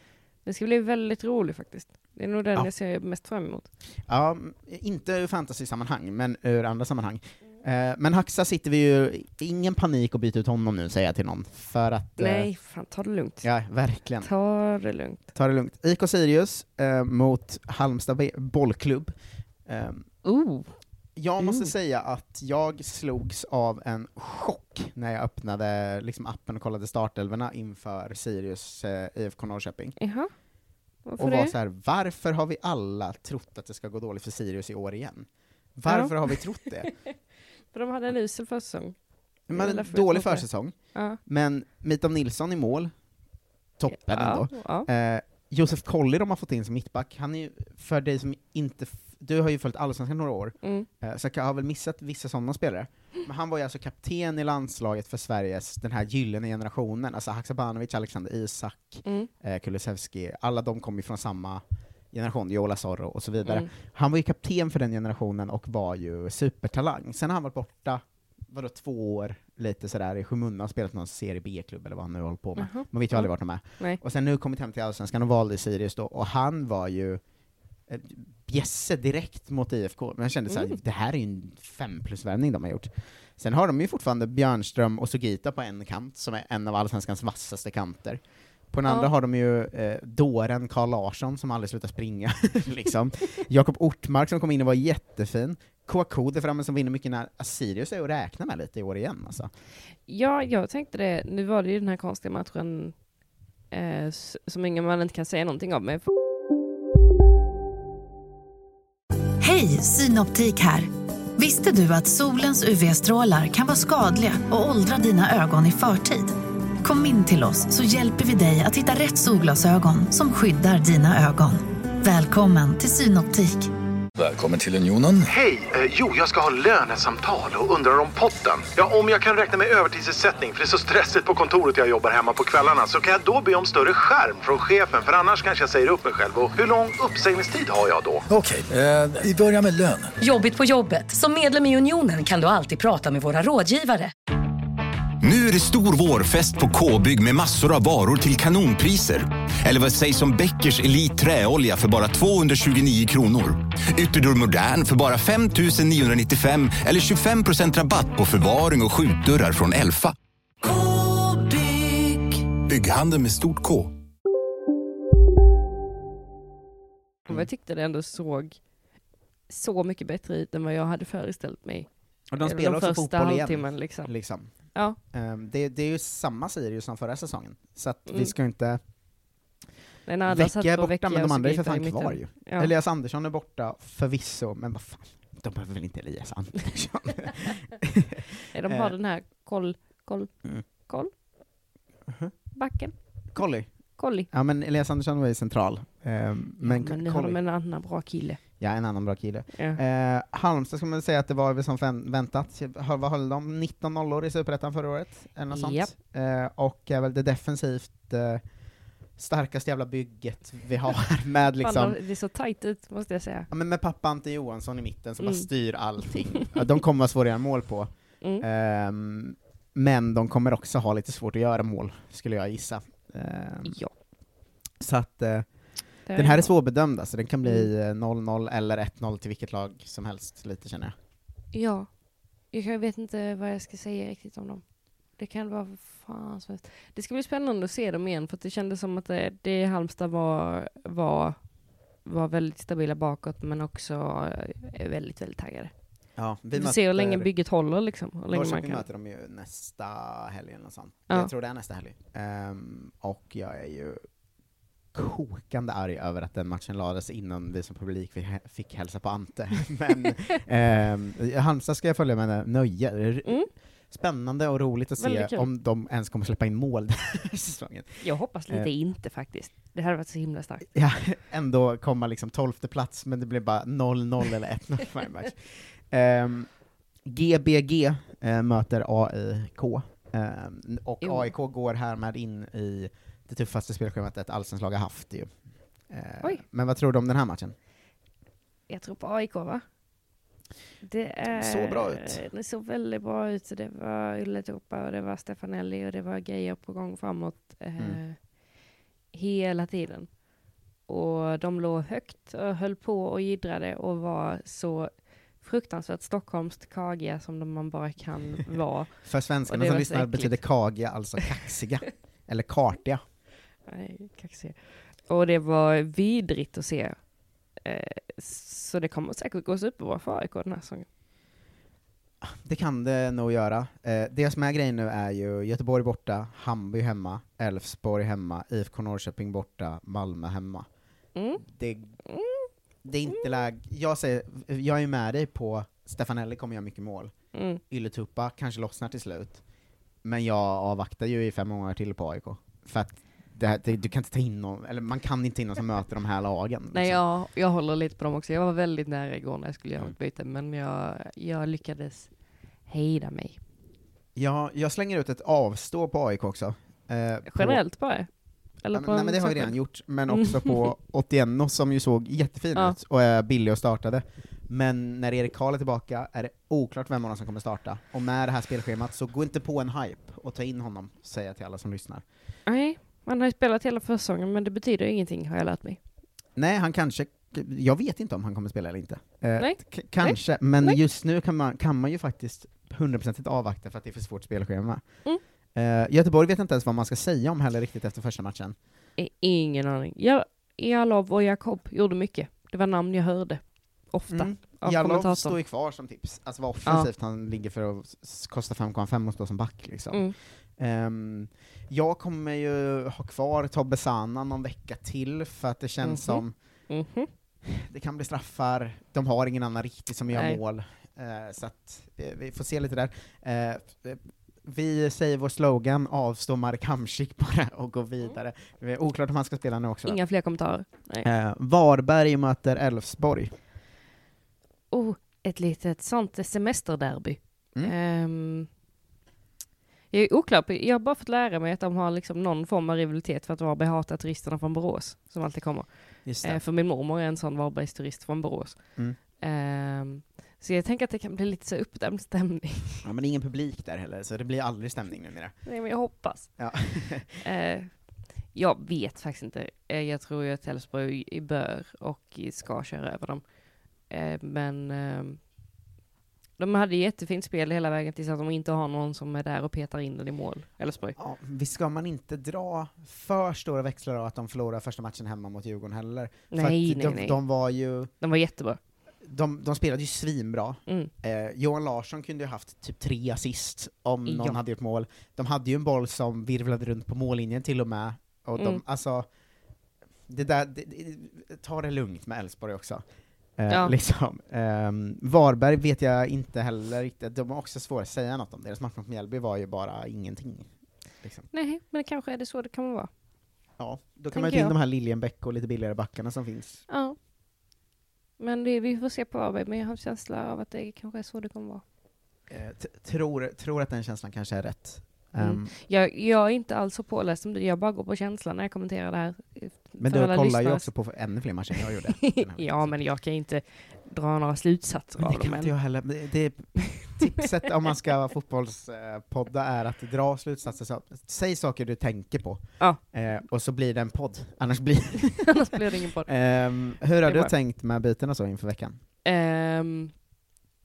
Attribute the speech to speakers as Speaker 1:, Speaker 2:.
Speaker 1: Det ska bli väldigt roligt faktiskt. Det är nog den
Speaker 2: Ja.
Speaker 1: jag ser mest fram emot.
Speaker 2: Ja, inte ur fantasy-sammanhang, men ur andra sammanhang. Eh, men Haxa sitter vi ju, ingen panik att byta ut honom nu, säger jag till någon, för att... eh,
Speaker 1: Nej, fan ta det lugnt.
Speaker 2: Ja, verkligen.
Speaker 1: Ta det lugnt.
Speaker 2: Ta det lugnt. IK Sirius eh, mot Halmstad bollklubb. Eh,
Speaker 1: Oh,
Speaker 2: Jag måste
Speaker 1: Mm.
Speaker 2: säga att jag slogs av en chock när jag öppnade liksom, appen och kollade startelverna inför Sirius eh, IFK Norrköping.
Speaker 1: Jaha. Varför
Speaker 2: och
Speaker 1: det?
Speaker 2: var så här, varför har vi alla trott att det ska gå dåligt för Sirius i år igen? Varför har vi trott det?
Speaker 1: För de hade en usel försäsong.
Speaker 2: De hade en dålig försäsong,
Speaker 1: Ja.
Speaker 2: men Mitov Nilsson i mål, toppen ändå.
Speaker 1: Ja, ja.
Speaker 2: Eh, Josef Colley de har fått in som mittback, han är ju, för dig som inte, du har ju följt Allsvenskan några år,
Speaker 1: Mm.
Speaker 2: eh, så jag har väl missat vissa sådana spelare. Men han var ju alltså kapten i landslaget för Sveriges, den här gyllene generationen, alltså Haksabanovic, Alexander Isak,
Speaker 1: Mm.
Speaker 2: eh, Kulusevski, alla de kom ju från samma generation, Jola Zorro och så vidare.
Speaker 1: Mm.
Speaker 2: Han var ju kapten för den generationen och var ju supertalang. Sen har han varit borta, vadå, två år, lite sådär i skymundan, spelat någon serie B-klubb eller vad han nu håller på med.
Speaker 1: Jaha.
Speaker 2: Man vet ju aldrig vart de är.
Speaker 1: Nej.
Speaker 2: Och sen nu kommit hem till Allsvenskan och valde Sirius då, och han var ju eh, bjässe direkt mot IFK, men jag kände såhär,
Speaker 1: Mm.
Speaker 2: det här är ju en fem plus-värvning de har gjort. Sen har de ju fortfarande Björnström och Sugita på en kant, som är en av Allsvenskans vassaste kanter. På den
Speaker 1: Ja.
Speaker 2: andra har de ju eh, dåren Carl Larsson som aldrig slutar springa, liksom. Jakob Ortmark som kom in och var jättefin. Kouakou där framme som vinner mycket när Sirius är att räkna med lite i år igen alltså.
Speaker 1: Ja, jag tänkte det. Nu var det ju den här konstiga matchen eh, som ingen man inte kan säga någonting om. Men
Speaker 3: Hej, Synoptik här. Visste du att solens UV-strålar kan vara skadliga och åldra dina ögon i förtid? Kom in till oss så hjälper vi dig att hitta rätt solglasögon som skyddar dina ögon. Välkommen till Synoptik.
Speaker 4: Välkommen till Unionen.
Speaker 5: Hej! Eh, jo, jag ska ha lönesamtal och undrar om potten. Ja, om jag kan räkna med övertidsersättning för det är så stressigt på kontoret jag jobbar hemma på kvällarna så kan jag då be om större skärm från chefen för annars kanske jag säger upp mig själv. Och hur lång uppsägningstid har jag då?
Speaker 4: Okej, eh, vi börjar med lön.
Speaker 6: Jobbigt på jobbet. Som medlem i Unionen kan du alltid prata med våra rådgivare.
Speaker 7: Nu är det stor vårfest på K-bygg med massor av varor till kanonpriser. Eller vad sägs om Bäckers Elite Träolja för bara 229 kronor? Ytterdörr Modern för bara 5 995 eller 25% rabatt på förvaring och skjutdörrar från Elfa.
Speaker 6: K-bygg.
Speaker 7: Bygghandeln med stort K.
Speaker 1: jag tyckte det ändå såg så mycket bättre ut än vad jag hade föreställt mig.
Speaker 2: Och de spelar också
Speaker 1: första
Speaker 2: fotboll igen.
Speaker 1: liksom.
Speaker 2: Liksom.
Speaker 1: Ja.
Speaker 2: Ehm, det, det är ju samma Sirius som förra säsongen, så att vi
Speaker 1: Mm.
Speaker 2: ska inte...
Speaker 1: Andra satt
Speaker 2: Vecka är borta, men de andra är för fan kvar ju.
Speaker 1: Ja.
Speaker 2: Elias Andersson är borta, förvisso, men vad fan, de behöver väl inte Elias Andersson?
Speaker 1: Nej, de har
Speaker 2: Eh.
Speaker 1: den här koll, koll,
Speaker 2: Mm.
Speaker 1: koll,
Speaker 2: Mhm.
Speaker 1: backen,
Speaker 2: Colly?
Speaker 1: kolli.
Speaker 2: Ja men Elias Andersson var ju central. Ehm, men,
Speaker 1: Men nu har de en annan bra kille.
Speaker 2: Ja en annan bra kille.
Speaker 1: Ja.
Speaker 2: Eh, Halmstad ska man säga att det var väl som fem- väntat, vad höll de? 19 nollor i Superettan förra året? Eller något sånt.
Speaker 1: Japp.
Speaker 2: Eh, och är väl det defensivt eh, starkaste jävla bygget vi har med liksom
Speaker 1: det är så tajt ut måste jag säga.
Speaker 2: Ja, men med pappa Ante Johansson i mitten som
Speaker 1: Mm.
Speaker 2: bara styr allting. De kommer vara svåra att göra mål på.
Speaker 1: Mm.
Speaker 2: Ehm, men de kommer också ha lite svårt att göra mål, skulle jag gissa. Ehm,
Speaker 1: Ja.
Speaker 2: så att eh, den här är svårbedömd, alltså. den kan bli
Speaker 1: Mm.
Speaker 2: eh, 0-0 eller 1-0 till vilket lag som helst, lite känner jag.
Speaker 1: Ja. Jag vet inte vad jag ska säga riktigt om dem. Det kan vara fan som helst. Det ska bli spännande att se dem igen för att det kändes som att det, det Halmstad var, var, var väldigt stabila bakåt men också eh, är väldigt, väldigt taggade.
Speaker 2: Ja,
Speaker 1: Vi får se hur länge bygget håller liksom. Hur länge man
Speaker 2: Norrköping
Speaker 1: kan.
Speaker 2: möter de ju nästa helg eller något sånt.
Speaker 1: Ja.
Speaker 2: Jag tror det är nästa helg. Ehm, och jag är ju kokande arg över att den matchen lades innan vi som publik fick, hälsa på Ante. Men ehm, Halmstad ska jag följa med nöje.
Speaker 1: Mm.
Speaker 2: Spännande och roligt att se om de ens kommer släppa in mål den här säsongen.
Speaker 1: Jag hoppas lite
Speaker 2: Eh.
Speaker 1: inte faktiskt. Det hade varit så himla starkt.
Speaker 2: Ja, ändå komma liksom tolfte plats, men det blev bara 0-0 eller 1-0 varje match. Ehm, GBG eh, möter AIK, ehm, och. AIK går härmed in i det tuffaste spelschemat ett allsvenskt lag har haft ju. Eh,
Speaker 1: Oj.
Speaker 2: men vad tror du om den här matchen?
Speaker 1: Jag tror på AIK va? Det är,
Speaker 2: såg bra ut.
Speaker 1: Det såg väldigt bra ut. Det var Ylletorpa och det var Stefanelli och det var grejer på gång framåt eh,
Speaker 2: Mm.
Speaker 1: hela tiden. Och de låg högt och höll på och jiddrade och var så fruktansvärt stockholmskt kagiga som man bara kan vara.
Speaker 2: För svenskarna
Speaker 1: det
Speaker 2: som lyssnar betyder kagiga alltså kaxiga, eller kartiga.
Speaker 1: Kaxig. Och det var vidrigt att se. Eh, så det kommer säkert gå superbra för AIK den här säsongen.
Speaker 2: Det kan det nog göra. Eh, det som är grejen nu är ju Göteborg borta, Hammarby hemma, Elfsborg hemma, IFK Norrköping borta, Malmö hemma.
Speaker 1: Mm.
Speaker 2: Det, det är inte läge. Jag säger, jag är med dig på Stefanelli kommer göra mycket mål.
Speaker 1: Mm.
Speaker 2: Ylätupa kanske lossnar till slut. Men jag avvaktar ju i fem månader till på AIK. För att det, här- det, du kan inte ta in någon, eller man kan inte ta in någon som möter de här lagen.
Speaker 1: Nej,
Speaker 2: liksom.
Speaker 1: jag, jag håller lite på dem också. Jag var väldigt nära igår när jag skulle göra mitt byte, men jag, jag lyckades hejda mig.
Speaker 2: Ja, jag slänger ut ett avstå på AIK också. Eh, på-
Speaker 1: Generellt bara? Eller på
Speaker 2: nej
Speaker 1: en
Speaker 2: men det har vi
Speaker 1: särskild?
Speaker 2: redan gjort, men
Speaker 1: Mm.
Speaker 2: också på 81 som ju såg jättefin
Speaker 1: Ja.
Speaker 2: ut och är billig och startade. Men när Erik Karl är tillbaka är det oklart vem av dem som kommer starta. Och med det här spelschemat, så gå inte på en hype och ta in honom, säger jag till alla som lyssnar.
Speaker 1: Nej, man har ju spelat hela försäsongen, men det betyder ingenting har jag lärt mig.
Speaker 2: Nej, han kanske, jag vet inte om han kommer spela eller inte. Eh,
Speaker 1: Nej.
Speaker 2: kanske, men
Speaker 1: Nej.
Speaker 2: just nu kan man, kan man ju faktiskt 100% avvakta för att det är för svårt spelschema.
Speaker 1: Mm.
Speaker 2: Eh, Göteborg vet inte ens vad man ska säga om heller riktigt efter första matchen.
Speaker 1: I- Ingen aning. Ja, Jalov och Jakob gjorde mycket. Det var namn jag hörde. Ofta.
Speaker 2: Mm.
Speaker 1: Kommentatorn.
Speaker 2: står ju kvar som tips, alltså vad offensivt han ligger för att kosta 5,5 och stå som back liksom.
Speaker 1: Mm.
Speaker 2: Ehm, jag kommer ju ha kvar Tobbe Sana någon vecka till, för att det känns
Speaker 1: Mhm.
Speaker 2: som,
Speaker 1: Mhm.
Speaker 2: det kan bli straffar, de har ingen annan riktigt som gör
Speaker 1: Nej.
Speaker 2: mål, Eh, så att eh, vi får se lite där. Eh, vi säger vår slogan, avstå Marek Hamsik bara och gå vidare. Det är oklart om han ska spela nu också.
Speaker 1: Inga fler kommentarer. Nej.
Speaker 2: Varberg möter Elfsborg.
Speaker 1: Oh, ett litet sånt semesterderby.
Speaker 2: Mm.
Speaker 1: Jag är oklar jag har bara fått lära mig att de har liksom någon form av rivalitet för att Varberg hatar turisterna från Borås, som alltid kommer.
Speaker 2: Just
Speaker 1: Eh, för min mormor är en sån Varbergs turist från Borås.
Speaker 2: Mm.
Speaker 1: Ehm, så jag tänker att det kan bli lite så uppdämd stämning.
Speaker 2: Ja, men det är ingen publik där heller, så det blir aldrig stämning numera.
Speaker 1: Nej, men jag hoppas.
Speaker 2: Ja.
Speaker 1: Eh, jag vet faktiskt inte. Eh, jag tror ju att Elfsborg bör och ska köra över dem. Eh, men ehm, de hade jättefint spel hela vägen tills att de inte har någon som är där och petar in den i mål. Elfsborg.
Speaker 2: Ja, visst ska man inte dra för stora växlar av att de förlorar första matchen hemma mot Djurgården heller.
Speaker 1: Nej, nej,
Speaker 2: de,
Speaker 1: nej.
Speaker 2: de var ju,
Speaker 1: De var jättebra.
Speaker 2: de, de spelade ju svinbra.
Speaker 1: Mm.
Speaker 2: Eh, Johan Larsson kunde ju haft typ tre assist om någon
Speaker 1: Ja.
Speaker 2: hade gjort mål. De hade ju en boll som virvlade runt på mållinjen till och med. Och de,
Speaker 1: Mm.
Speaker 2: alltså, det där, det, det, ta det lugnt med Elfsborg också. Eh,
Speaker 1: Ja.
Speaker 2: liksom. Ehm, Varberg vet jag inte heller riktigt, de har också svårt att säga något om. Deras match mot Mjällby var ju bara ingenting. Liksom.
Speaker 1: Nej, men kanske är det så det kan vara.
Speaker 2: Ja, då kan
Speaker 1: Tänker
Speaker 2: man ju ta in de här Liljenbäck och lite billigare backarna som finns.
Speaker 1: Ja. Men det, vi får se på Varberg, men jag har en känsla av att det kanske är så det kommer vara.
Speaker 2: Eh, tror, tror att den känslan kanske är rätt.
Speaker 1: Mm.
Speaker 2: Ehm,
Speaker 1: Jag, jag är inte alls så påläst som du, jag bara går på känslan när jag kommenterar det här.
Speaker 2: men
Speaker 1: För
Speaker 2: du kollar ju också på ännu fler matcher än jag gjorde.
Speaker 1: ja, men jag kan inte dra några slutsatser
Speaker 2: Men
Speaker 1: av
Speaker 2: det
Speaker 1: dem
Speaker 2: kan inte jag heller. Det, det, tipset om man ska fotbollspodda är att dra slutsatser. Så, säg saker du tänker på,
Speaker 1: Ja.
Speaker 2: eh, och så blir det en podd. Annars blir
Speaker 1: Annars blir det ingen podd.
Speaker 2: Ehm, Hur har
Speaker 1: Det
Speaker 2: du tänkt med bytena så inför veckan?
Speaker 1: Ehm,